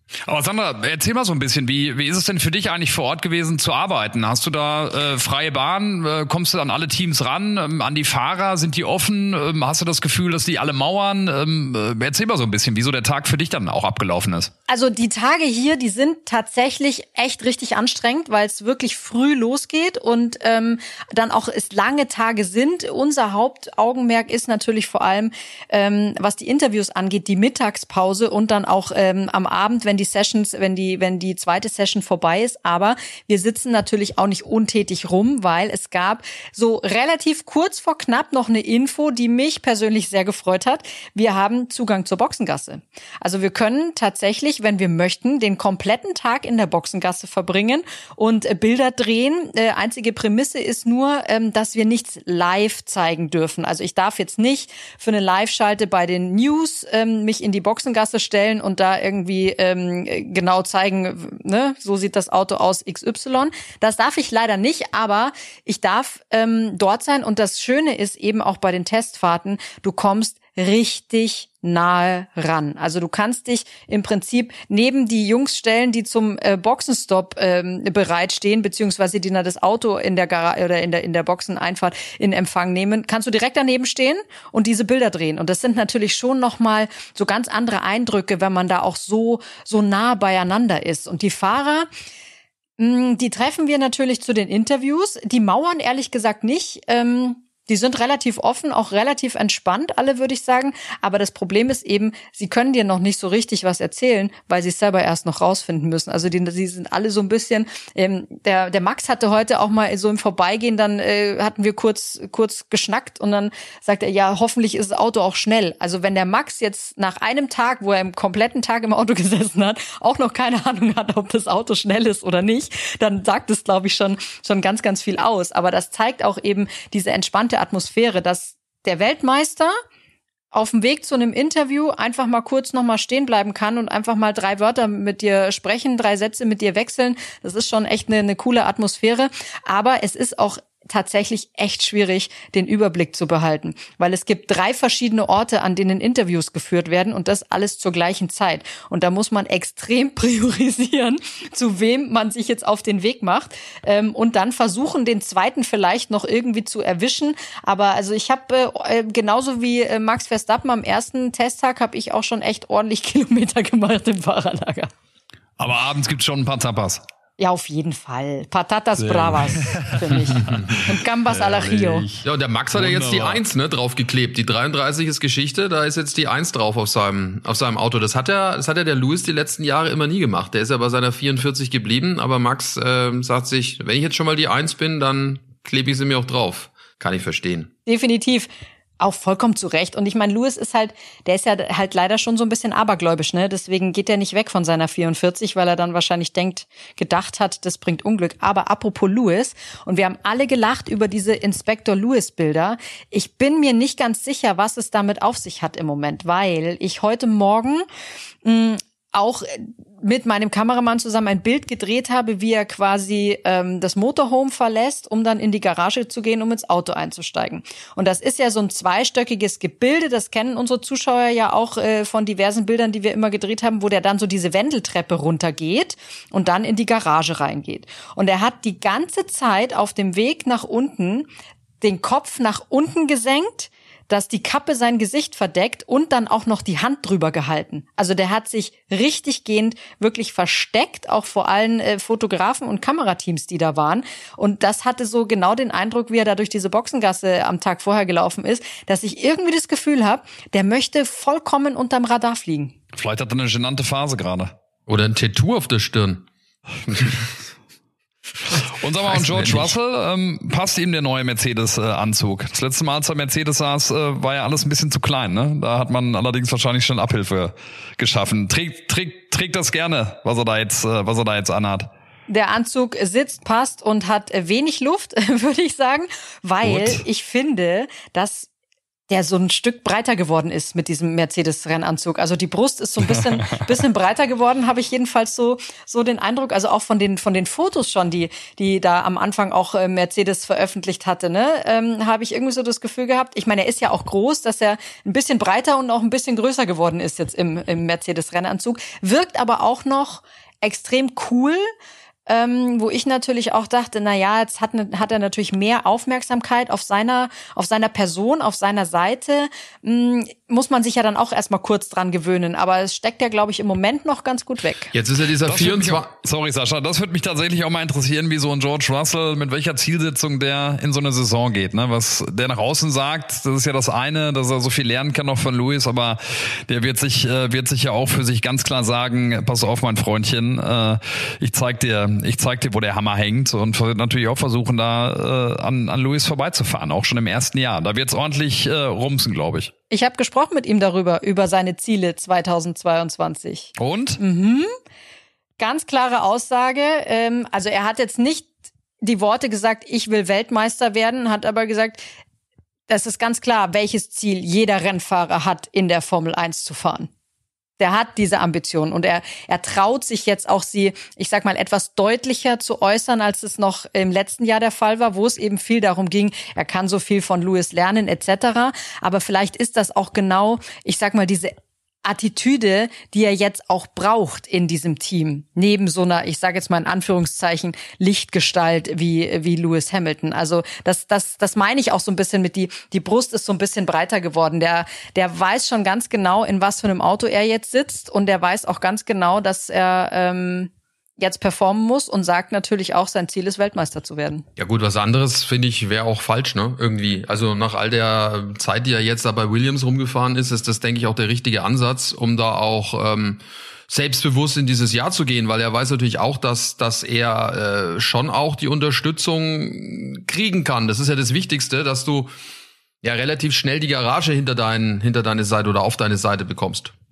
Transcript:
Aber Sandra, erzähl mal so ein bisschen, wie, wie ist es denn für dich eigentlich vor Ort gewesen zu arbeiten? Hast du da äh, freie Bahn? Äh, kommst du an alle Teams ran? Ähm, an die Fahrer? Sind die offen? Ähm, hast du das Gefühl, dass die alle mauern? Ähm, äh, erzähl mal so ein bisschen, wieso der Tag für dich dann auch abgelaufen ist. Also die Tage hier, die sind tatsächlich echt richtig anstrengend, weil es wirklich früh losgeht und ähm, dann auch es lange Tage sind. Unser Hauptaugenmerk ist natürlich vor allem, ähm, was die Interviews angeht, die Mittagspause und dann auch ähm, am Abend, wenn wenn die Sessions, wenn die, wenn die zweite Session vorbei ist. Aber wir sitzen natürlich auch nicht untätig rum, weil es gab so relativ kurz vor knapp noch eine Info, die mich persönlich sehr gefreut hat. Wir haben Zugang zur Boxengasse. Also wir können tatsächlich, wenn wir möchten, den kompletten Tag in der Boxengasse verbringen und äh, Bilder drehen. Äh, einzige Prämisse ist nur, ähm, dass wir nichts live zeigen dürfen. Also ich darf jetzt nicht für eine Live-Schalte bei den News ähm, mich in die Boxengasse stellen und da irgendwie ähm, ähm, genau zeigen, ne, so sieht das Auto aus XY. Das darf ich leider nicht, aber ich darf ähm, dort sein. Und das Schöne ist eben auch bei den Testfahrten, du kommst richtig nahe ran. Also du kannst dich im Prinzip neben die Jungs stellen, die zum äh, Boxenstopp ähm, bereitstehen, beziehungsweise die dann das Auto in der Garage oder in der in der Boxeneinfahrt in Empfang nehmen, kannst du direkt daneben stehen und diese Bilder drehen. Und das sind natürlich schon noch mal so ganz andere Eindrücke, wenn man da auch so so nah beieinander ist. Und die Fahrer mh, die treffen wir natürlich zu den Interviews. Die mauern ehrlich gesagt nicht. Ähm, die sind relativ offen, auch relativ entspannt, alle würde ich sagen. Aber das Problem ist eben, sie können dir noch nicht so richtig was erzählen, weil sie es selber erst noch rausfinden müssen. Also die, die sind alle so ein bisschen. Ähm, der, der Max hatte heute auch mal so im Vorbeigehen, dann äh, hatten wir kurz kurz geschnackt und dann sagt er, ja, hoffentlich ist das Auto auch schnell. Also wenn der Max jetzt nach einem Tag, wo er im kompletten Tag im Auto gesessen hat, auch noch keine Ahnung hat, ob das Auto schnell ist oder nicht, dann sagt es, glaube ich, schon schon ganz ganz viel aus. Aber das zeigt auch eben diese entspannte gute Atmosphäre, dass der Weltmeister auf dem Weg zu einem Interview einfach mal kurz noch mal stehen bleiben kann und einfach mal drei Wörter mit dir sprechen, drei Sätze mit dir wechseln. Das ist schon echt eine, eine coole Atmosphäre. Aber es ist auch tatsächlich echt schwierig, den Überblick zu behalten, weil es gibt drei verschiedene Orte, an denen Interviews geführt werden und das alles zur gleichen Zeit. Und da muss man extrem priorisieren, zu wem man sich jetzt auf den Weg macht ähm, und dann versuchen, den zweiten vielleicht noch irgendwie zu erwischen. Aber also ich habe äh, genauso wie äh, Max Verstappen am ersten Testtag habe ich auch schon echt ordentlich Kilometer gemacht im Fahrerlager. Aber abends gibt's schon ein paar Tapas. Ja, auf jeden Fall. Patatas Sehr Bravas für mich. Und Gambas al Rio. Ja, und der Max hat ja jetzt die 1 ne, draufgeklebt. Die 33 ist Geschichte, da ist jetzt die 1 drauf auf seinem, auf seinem Auto. Das hat ja, das hat ja der Louis die letzten Jahre immer nie gemacht. Der ist ja bei seiner 44 geblieben, aber Max äh, sagt sich, wenn ich jetzt schon mal die 1 bin, dann klebe ich sie mir auch drauf. Kann ich verstehen. Definitiv. Auch vollkommen zu Recht. Und ich meine, Louis ist halt, der ist ja halt leider schon so ein bisschen abergläubisch, ne? Deswegen geht er nicht weg von seiner 44, weil er dann wahrscheinlich denkt, gedacht hat, das bringt Unglück. Aber apropos Louis, und wir haben alle gelacht über diese Inspector Louis Bilder. Ich bin mir nicht ganz sicher, was es damit auf sich hat im Moment, weil ich heute Morgen mh, auch mit meinem Kameramann zusammen ein Bild gedreht habe, wie er quasi ähm, das Motorhome verlässt, um dann in die Garage zu gehen, um ins Auto einzusteigen. Und das ist ja so ein zweistöckiges Gebilde, das kennen unsere Zuschauer ja auch äh, von diversen Bildern, die wir immer gedreht haben, wo der dann so diese Wendeltreppe runtergeht und dann in die Garage reingeht. Und er hat die ganze Zeit auf dem Weg nach unten den Kopf nach unten gesenkt, dass die Kappe sein Gesicht verdeckt und dann auch noch die Hand drüber gehalten. Also der hat sich richtig gehend wirklich versteckt, auch vor allen äh, Fotografen und Kamerateams, die da waren. Und das hatte so genau den Eindruck, wie er da durch diese Boxengasse am Tag vorher gelaufen ist, dass ich irgendwie das Gefühl habe, der möchte vollkommen unterm Radar fliegen. Vielleicht hat er eine genannte Phase gerade. Oder ein Tattoo auf der Stirn. Und sag mal, und George Russell, ähm, passt ihm der neue Mercedes-Anzug? das letzte Mal, als er Mercedes saß, äh, war ja alles ein bisschen zu klein. Ne? Da hat man allerdings wahrscheinlich schon Abhilfe geschaffen. Trägt, trägt, trägt das gerne, was er da jetzt, äh, was er da jetzt anhat. Der Anzug sitzt, passt und hat wenig Luft, würde ich sagen, weil Gut. ich finde, dass der so ein Stück breiter geworden ist mit diesem Mercedes-Rennanzug. Also die Brust ist so ein bisschen, bisschen breiter geworden, habe ich jedenfalls so, so den Eindruck. Also auch von den, von den Fotos schon, die, die da am Anfang auch äh, Mercedes veröffentlicht hatte, ne, ähm, habe ich irgendwie so das Gefühl gehabt. Ich meine, er ist ja auch groß, dass er ein bisschen breiter und auch ein bisschen größer geworden ist jetzt im, im Mercedes-Rennanzug. Wirkt aber auch noch extrem cool ähm, wo ich natürlich auch dachte, na ja, jetzt hat, ne, hat er natürlich mehr Aufmerksamkeit auf seiner, auf seiner Person, auf seiner Seite. Hm, muss man sich ja dann auch erstmal kurz dran gewöhnen. Aber es steckt ja, glaube ich, im Moment noch ganz gut weg. Jetzt ist ja dieser 24. Auch, sorry, Sascha, das würde mich tatsächlich auch mal interessieren, wie so ein George Russell, mit welcher Zielsetzung der in so eine Saison geht. Ne? Was der nach außen sagt, das ist ja das eine, dass er so viel lernen kann noch von Lewis, aber der wird sich, äh, wird sich ja auch für sich ganz klar sagen, pass auf, mein Freundchen, äh, ich zeig dir, ich zeig dir, wo der Hammer hängt und natürlich auch versuchen, da äh, an, an Lewis vorbeizufahren, auch schon im ersten Jahr. Da wird's ordentlich äh, rumsen, glaube ich. Ich habe gesprochen mit ihm darüber, über seine Ziele 2022. Und? Mhm. Ganz klare Aussage. Ähm, also er hat jetzt nicht die Worte gesagt, ich will Weltmeister werden, hat aber gesagt, das ist ganz klar, welches Ziel jeder Rennfahrer hat, in der Formel 1 zu fahren der hat diese Ambition und er, er traut sich jetzt auch sie, ich sag mal, etwas deutlicher zu äußern, als es noch im letzten Jahr der Fall war, wo es eben viel darum ging, er kann so viel von Lewis lernen etc. Aber vielleicht ist das auch genau, ich sag mal, diese Attitüde, die er jetzt auch braucht in diesem Team, neben so einer, ich sage jetzt mal in Anführungszeichen, Lichtgestalt wie wie Lewis Hamilton. Also das das das meine ich auch so ein bisschen mit die die Brust ist so ein bisschen breiter geworden. Der der weiß schon ganz genau, in was für einem Auto er jetzt sitzt und der weiß auch ganz genau, dass er ähm, jetzt performen muss und sagt natürlich auch, sein Ziel ist, Weltmeister zu werden. Ja gut, was anderes finde ich wäre auch falsch, ne? Irgendwie. Also nach all der Zeit, die er jetzt da bei Williams rumgefahren ist, ist das, denke ich, auch der richtige Ansatz, um da auch ähm, selbstbewusst in dieses Jahr zu gehen, weil er weiß natürlich auch, dass, dass er äh, schon auch die Unterstützung kriegen kann. Das ist ja das Wichtigste, dass du ja relativ schnell die Garage hinter, dein, hinter deine Seite oder auf deine Seite bekommst.